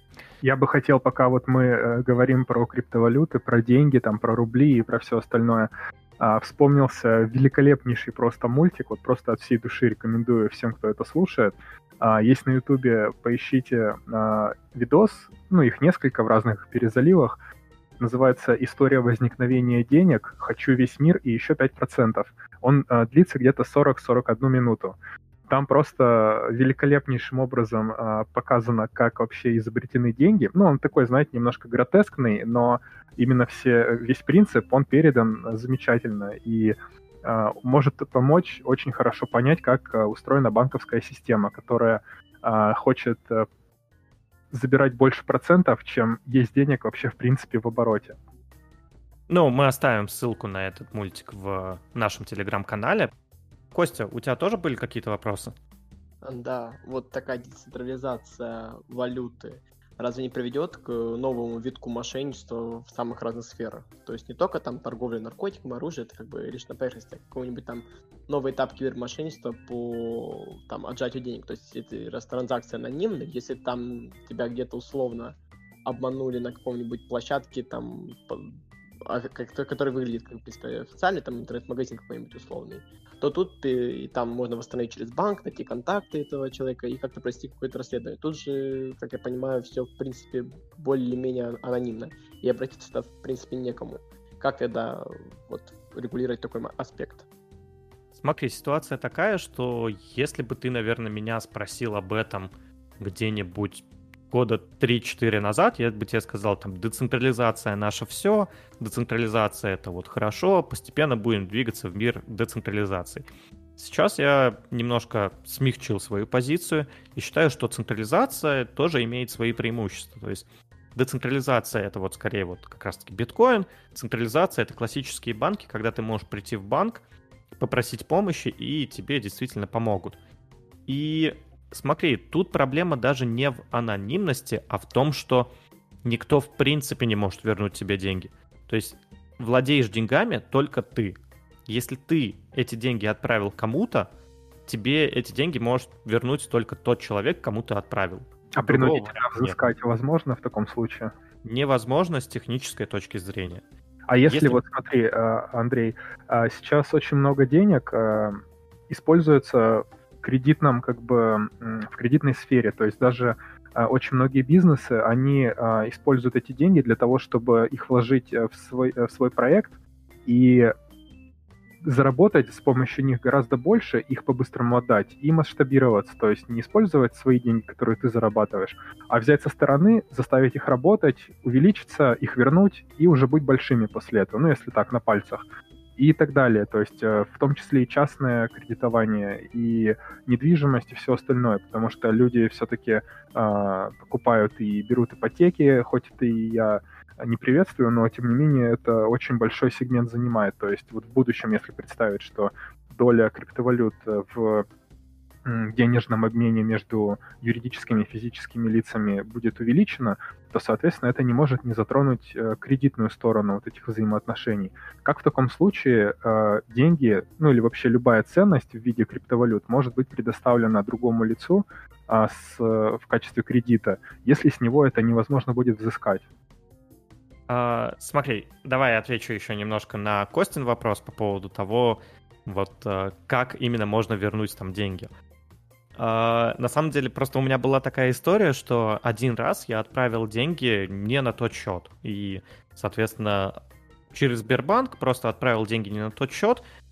Я бы хотел, пока вот мы э, говорим про криптовалюты, про деньги, там, про рубли и про все остальное, э, вспомнился великолепнейший просто мультик, вот просто от всей души рекомендую всем, кто это слушает. А, есть на Ютубе, поищите а, видос, ну, их несколько в разных перезаливах. Называется «История возникновения денег. Хочу весь мир и еще 5%». Он а, длится где-то 40-41 минуту. Там просто великолепнейшим образом э, показано, как вообще изобретены деньги. Ну, он такой, знаете, немножко гротескный, но именно все, весь принцип, он передан замечательно. И а, может помочь очень хорошо понять, как а, устроена банковская система, которая а, хочет э, забирать больше процентов, чем есть денег вообще в принципе в обороте. Ну, мы оставим ссылку на этот мультик в нашем телеграм-канале. Костя, у тебя тоже были какие-то вопросы? Да, вот такая децентрализация валюты разве не приведет к новому витку мошенничества в самых разных сферах? То есть не только там торговля наркотиками, оружием, это как бы лишь на поверхности, а какой-нибудь там новый этап кибермошенничества по там отжатию денег. То есть если раз транзакция анонимная, если там тебя где-то условно обманули на каком-нибудь площадке, там который выглядит как официальный, там интернет-магазин какой-нибудь условный, то тут ты, и там можно восстановить через банк, найти контакты этого человека и как-то провести какое-то расследование. Тут же, как я понимаю, все, в принципе, более-менее анонимно, и обратиться туда, в принципе, некому. Как тогда вот регулировать такой аспект? Смотри, ситуация такая, что если бы ты, наверное, меня спросил об этом где-нибудь года 3-4 назад я бы тебе сказал, там, децентрализация наше все, децентрализация это вот хорошо, постепенно будем двигаться в мир децентрализации. Сейчас я немножко смягчил свою позицию и считаю, что централизация тоже имеет свои преимущества. То есть децентрализация это вот скорее вот как раз-таки биткоин, централизация это классические банки, когда ты можешь прийти в банк, попросить помощи и тебе действительно помогут. И смотри, тут проблема даже не в анонимности, а в том, что никто в принципе не может вернуть тебе деньги. То есть владеешь деньгами только ты. Если ты эти деньги отправил кому-то, тебе эти деньги может вернуть только тот человек, кому ты отправил. А принудительно взыскать нет. возможно в таком случае? Невозможно с технической точки зрения. А если, если... вот смотри, а, Андрей, а, сейчас очень много денег а, используется кредитном, как бы, в кредитной сфере. То есть даже а, очень многие бизнесы, они а, используют эти деньги для того, чтобы их вложить э, в свой, э, в свой проект, и заработать с помощью них гораздо больше, их по-быстрому отдать и масштабироваться, то есть не использовать свои деньги, которые ты зарабатываешь, а взять со стороны, заставить их работать, увеличиться, их вернуть и уже быть большими после этого, ну если так, на пальцах и так далее. То есть э, в том числе и частное кредитование, и недвижимость, и все остальное, потому что люди все-таки э, покупают и берут ипотеки, хоть это и я не приветствую, но тем не менее это очень большой сегмент занимает. То есть вот в будущем, если представить, что доля криптовалют в денежном обмене между юридическими и физическими лицами будет увеличена, то, соответственно, это не может не затронуть э, кредитную сторону вот этих взаимоотношений. Как в таком случае э, деньги, ну или вообще любая ценность в виде криптовалют может быть предоставлена другому лицу а, с, в качестве кредита, если с него это невозможно будет взыскать? А, смотри, давай я отвечу еще немножко на Костин вопрос по поводу того, вот э, как именно можно вернуть там деньги. Uh, на самом деле, просто у меня была такая история, что один раз я отправил деньги не на тот счет. И, соответственно, через Сбербанк просто отправил деньги не на тот счет.